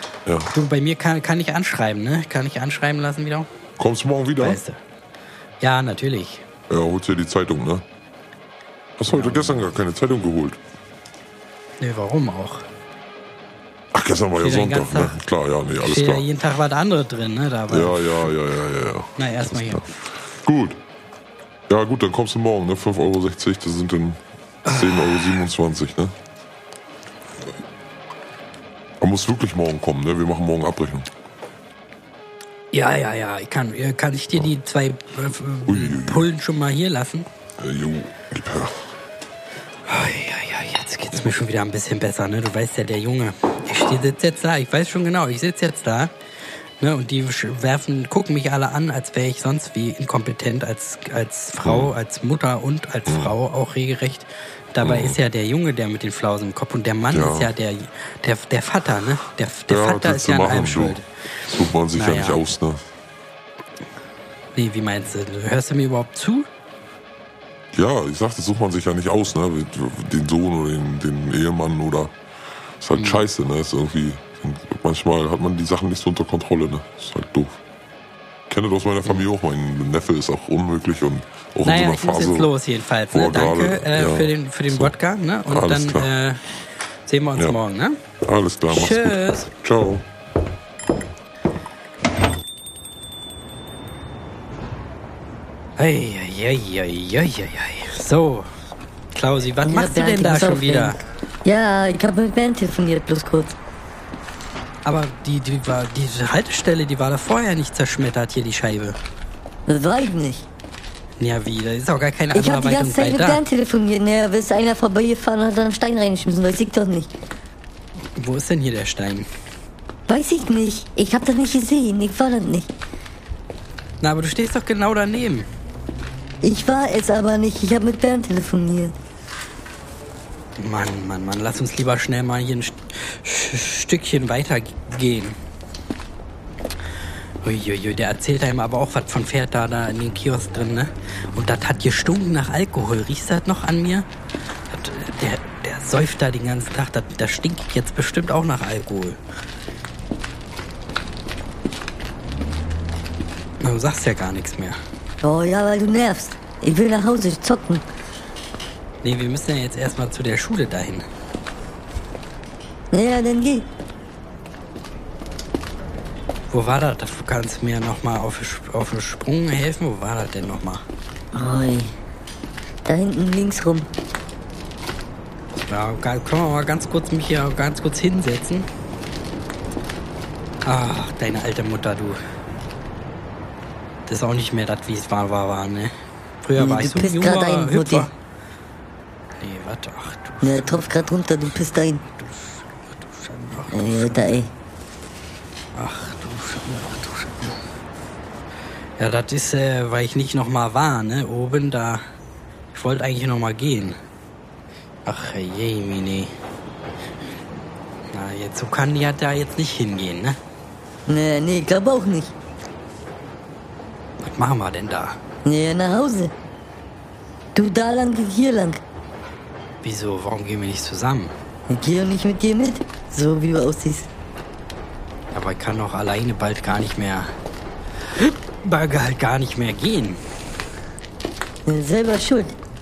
Ja. Du, bei mir kann, kann ich anschreiben, ne? Kann ich anschreiben lassen wieder? Kommst du morgen wieder? Weißt du. Ja, natürlich. Ja, holst dir die Zeitung, ne? Hast du heute gestern gar keine Zeitung geholt? Nee, warum auch? Ach, gestern war ja Steht den Sonntag, ganzen ne? Tag. Klar, ja, nee, alles Steht klar. ja jeden Tag was anderes drin, ne? Da war- Ja, ja, ja, ja, ja, ja. Na, erstmal hier. Gut. Ja, gut, dann kommst du morgen, ne? 5,60 Euro, das sind dann 10,27 Euro, ne? Man muss wirklich morgen kommen, ne? Wir machen morgen Abrechnung. Ja, ja, ja. Ich kann, äh, kann ich dir die zwei äh, f- Ui. Pullen schon mal hier lassen? Äh, jo. Ja. Oh, ja, ja, jetzt geht's mir schon wieder ein bisschen besser, ne? Du weißt ja, der Junge. Ich steh, sitz jetzt da, ich weiß schon genau, ich sitz jetzt da. Ne, und die sch- werfen, gucken mich alle an, als wäre ich sonst wie inkompetent, als, als Frau, Hm. als Mutter und als Frau auch regelrecht. Dabei ist ja der Junge der mit den Flausen im Kopf und der Mann Hm. Ja. ist ja der, der, der Vater, ne? Der, der Ja, Vater das ist zu ja an machen, allem du. schuld. Sucht man sich Naja. ja nicht aus, ne? Nee, wie meinst du? Hörst du mir überhaupt zu? Ja, ich sag, das sucht man sich ja nicht aus, ne? Den Sohn oder den, den Ehemann oder. Ist Mhm. halt scheiße, ne? Ist irgendwie. Manchmal hat man die Sachen nicht so unter Kontrolle, ne? Ist halt doof. Ich kenne das aus meiner Familie auch. Mein Neffe ist auch unmöglich und auch Naja, in ich so einer muss Phase. jetzt los jedenfalls. Ne? Boah, Danke gerade, äh, ja. für den, für den So. Wodka, ne? Und Alles dann klar. äh, sehen wir uns Ja. morgen, ne? Alles klar, mach's Tschüss. gut. Ciao. Eieieiei. So, Klausi, was machst du Bernd, denn ich da muss schon auflegen. wieder? Ja, ich habe mit Ben telefoniert, bloß kurz. Aber die, die, war, die Haltestelle, die war da vorher nicht zerschmettert, hier die Scheibe. Das war ich nicht. Ja, wie? Da ist auch gar keine Ich andere habe die ganze Weitung Zeit mit weiter. Ben telefoniert. Naja, bis einer vorbeigefahren hat, hat einen Stein reingeschmissen. Weiß ich doch nicht. Wo ist denn hier der Stein? Weiß ich nicht. Ich habe das nicht gesehen. Ich war das nicht. Na, aber du stehst doch genau daneben. Ich war es aber nicht. Ich habe mit Ben telefoniert. Mann, Mann, Mann, lass uns lieber schnell mal hier ein St Sch- Stückchen weitergehen. Uiuiui, der erzählt einem aber auch was von Pferd da, da in den Kiosk drin, ne? Und das hat gestunken nach Alkohol. Riechst du das noch an mir? Das, der, der, der säuft da den ganzen Tag. Da, da stinkt jetzt bestimmt auch nach Alkohol. Na, Du sagst ja gar nichts mehr. Oh ja, weil du nervst. Ich will nach Hause zocken. Nee, wir müssen ja jetzt erstmal zu der Schule dahin. Naja, dann geh. Wo war das? Du kannst mir nochmal auf, auf den Sprung helfen. Wo war das denn nochmal? Oi. Da hinten links rum. Ja, ga- können wir mal ganz kurz mich hier ganz kurz hinsetzen? Ach, deine alte Mutter, du. Das ist auch nicht mehr das, wie es war, war, war, ne? Früher Nee, war du ich so ein pisst junger grad ein, Mutti. Hüpfer. Nee, warte, ach du, Na, tropf Ne, grad runter, du bist dahin. Ey, Äh, Alter, ey. ach du Schande, ach du Schande. Ja, das ist, äh, weil ich nicht nochmal war, ne? Oben da. Ich wollte eigentlich nochmal gehen. Ach, je, Mini. Na, jetzt, so kann die ja da jetzt nicht hingehen, ne? Na, nee, glaub ne, auch nicht. Was machen wir denn da? Nee, Ne, nach Hause. Du da lang, ich hier lang. Wieso? Warum gehen wir nicht zusammen? Ich geh doch nicht mit dir mit. So wie du aussiehst. Aber ich kann doch alleine bald gar nicht mehr. Bald halt gar nicht mehr gehen. Ja, Ne, selber schuld.